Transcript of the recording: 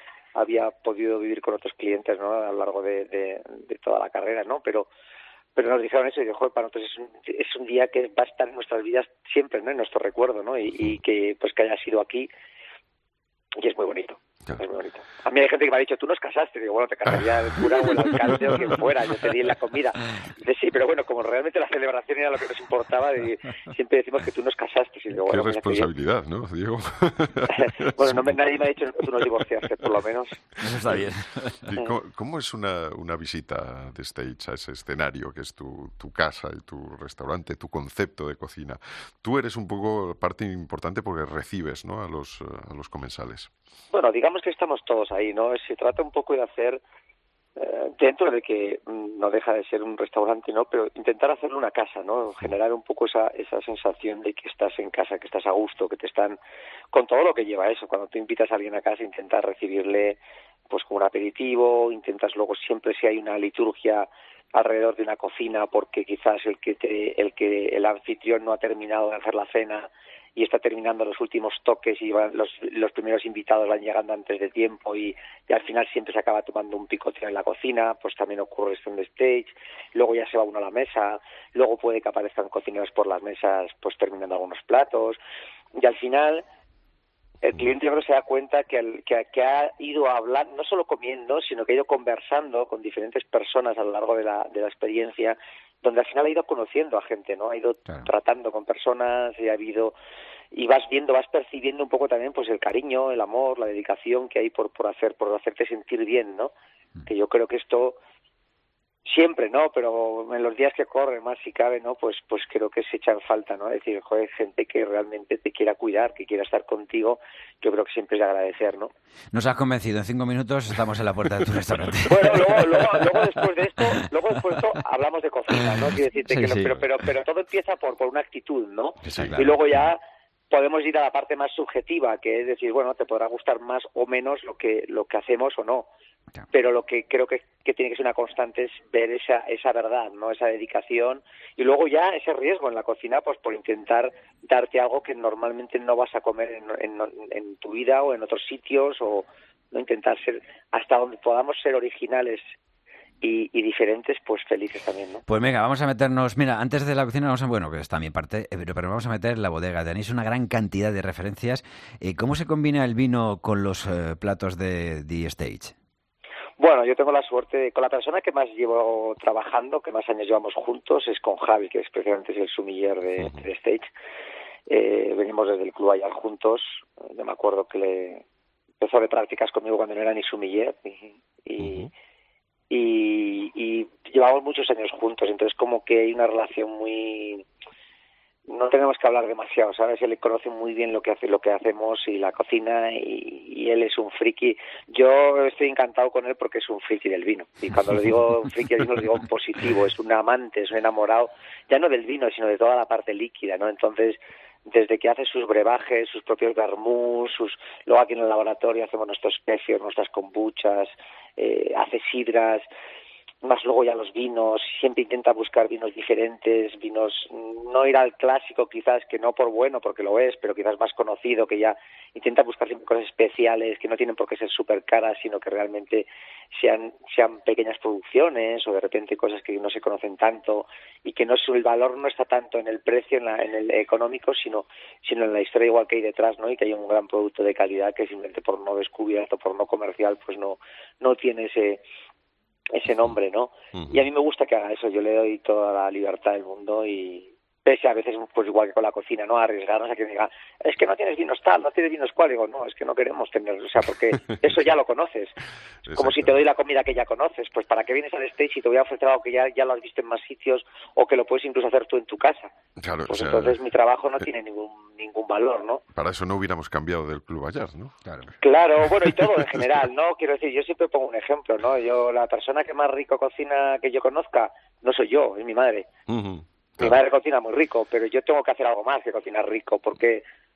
había podido vivir con otros clientes ¿no? a lo largo de, de, toda la carrera, ¿no? Pero pero nos dijeron eso y dijo, para nosotros es un, es un día que va a estar en nuestras vidas siempre, ¿no? En nuestro recuerdo, ¿no? Y, y que pues que haya sido aquí y es muy bonito. A mí hay gente que me ha dicho, tú nos casaste. Digo, bueno, te casaría el cura o el alcalde o quien fuera, yo te di la comida. Dice, sí, pero bueno, como realmente la celebración era lo que nos importaba, siempre decimos que tú nos casaste. Y Qué responsabilidad, ¿no, Diego? bueno, no me, nadie me ha dicho que tú nos divorciaste, por lo menos. Eso está bien. cómo, es una, una visita de stage a ese escenario que es tu, tu casa y tu restaurante, tu concepto de cocina? Tú eres un poco parte importante porque recibes ¿no? a, los, a los comensales. Bueno, digamos que estamos todos ahí, ¿no? Se trata un poco de hacer, eh, dentro de que mm, no deja de ser un restaurante, ¿no? Pero intentar hacerlo una casa, ¿no? Generar un poco esa, esa sensación de que estás en casa, que estás a gusto, que te están, con todo lo que lleva eso. Cuando tú invitas a alguien a casa, intentas recibirle, pues como un aperitivo, intentas luego siempre si hay una liturgia alrededor de una cocina porque quizás el que te, el que el anfitrión no ha terminado de hacer la cena y está terminando los últimos toques y los, los primeros invitados van llegando antes de tiempo y, al final siempre se acaba tomando un picoteo en la cocina, pues también ocurre esto en the stage, luego ya se va uno a la mesa, luego puede que aparezcan cocineros por las mesas pues terminando algunos platos y al final el cliente se da cuenta que, que, que, ha ido a hablar, no solo comiendo, sino que ha ido conversando con diferentes personas a lo largo de la, de la experiencia donde al final ha ido conociendo a gente, ¿no? Ha ido tratando con personas y ha habido y vas viendo, vas percibiendo un poco también pues el cariño, el amor, la dedicación que hay por por hacer por hacerte sentir bien, ¿no? Mm. Que yo creo que esto siempre, ¿no? Pero en los días que corren, más si cabe, ¿no? Pues, pues creo que se echan falta, ¿no? Es decir, joder, gente que realmente te quiera cuidar, que quiera estar contigo, yo creo que siempre es de agradecer, ¿no? Nos has convencido, en cinco minutos estamos en la puerta de tu restaurante. bueno, luego, luego, luego, después de esto, luego después de esto hablamos de cocina, ¿no? Quiero decirte que pero, pero, pero todo empieza por, por una actitud, ¿no? Y luego ya podemos ir a la parte más subjetiva, que es decir, bueno, te podrá gustar más o menos lo que, lo que hacemos o no. Pero lo que creo que, que, tiene que ser una constante es ver esa, esa verdad, no esa dedicación y luego ya ese riesgo en la cocina pues por intentar darte algo que normalmente no vas a comer en, en, en tu vida o en otros sitios o no intentar ser hasta donde podamos ser originales y, diferentes, pues felices también, ¿no? Pues venga, vamos a meternos, mira, antes de la cocina vamos a, bueno, que está mi parte, eh, pero, pero vamos a meter la bodega. Tenéis una gran cantidad de referencias. Eh, ¿Cómo se combina el vino con los eh, platos de The Stage? Bueno, yo tengo la suerte, con la persona que más llevo trabajando, que más años llevamos juntos, es con Javi, que es precisamente es el sumiller de, The Stage. venimos desde el club allá juntos. Yo me acuerdo que le empezó de prácticas conmigo cuando no era ni sumiller y, y, y llevamos muchos años juntos, entonces como que hay una relación muy no tenemos que hablar demasiado, ¿sabes? Él conoce muy bien lo que hace, lo que hacemos y la cocina y, él es un friki. Yo estoy encantado con él porque es un friki del vino. Y cuando le digo friki del lo digo en positivo, es un amante, es un enamorado, ya no del vino, sino de toda la parte líquida, ¿no? Entonces, desde que hace sus brebajes, sus propios garmús, sus... luego aquí en el laboratorio hacemos nuestros especios, nuestras kombuchas, eh, hace sidras, más luego ya los vinos, siempre intenta buscar vinos diferentes, vinos, no ir al clásico quizás, que no por bueno, porque lo es, pero quizás más conocido, que ya intenta buscar siempre cosas especiales, que no tienen por qué ser súper caras, sino que realmente sean, sean pequeñas producciones o de repente cosas que no se conocen tanto y que no el valor no está tanto en el precio, en, la, en el económico, sino, sino en la historia igual que hay detrás, ¿no? Y que hay un gran producto de calidad que simplemente por no descubierto, por no comercial, pues no, no tiene ese, ese nombre, ¿no? Y a mí me gusta que haga eso, yo le doy toda la libertad del mundo y, pese a veces, pues igual que con la cocina, ¿no? Arriesgarnos a que me diga, es que no tienes vinos tal, no tienes vinos cual. Digo, no, es que no queremos tener, o sea, porque eso ya lo conoces. Como si te doy la comida que ya conoces, pues ¿para qué vienes al stage y te voy a ofrecer algo que ya, ya lo has visto en más sitios o que lo puedes incluso hacer tú en tu casa? Claro, pues entonces mi trabajo no tiene ningún ningún valor, ¿no? Para eso no hubiéramos cambiado del Club Bayard, ¿no? Claro. claro, bueno, y todo en general, ¿no? Quiero decir, yo siempre pongo un ejemplo, ¿no? Yo, la persona que más rico cocina que yo conozca, no soy yo, es mi madre. Mi madre cocina muy rico, pero yo tengo que hacer algo más que cocinar rico, porque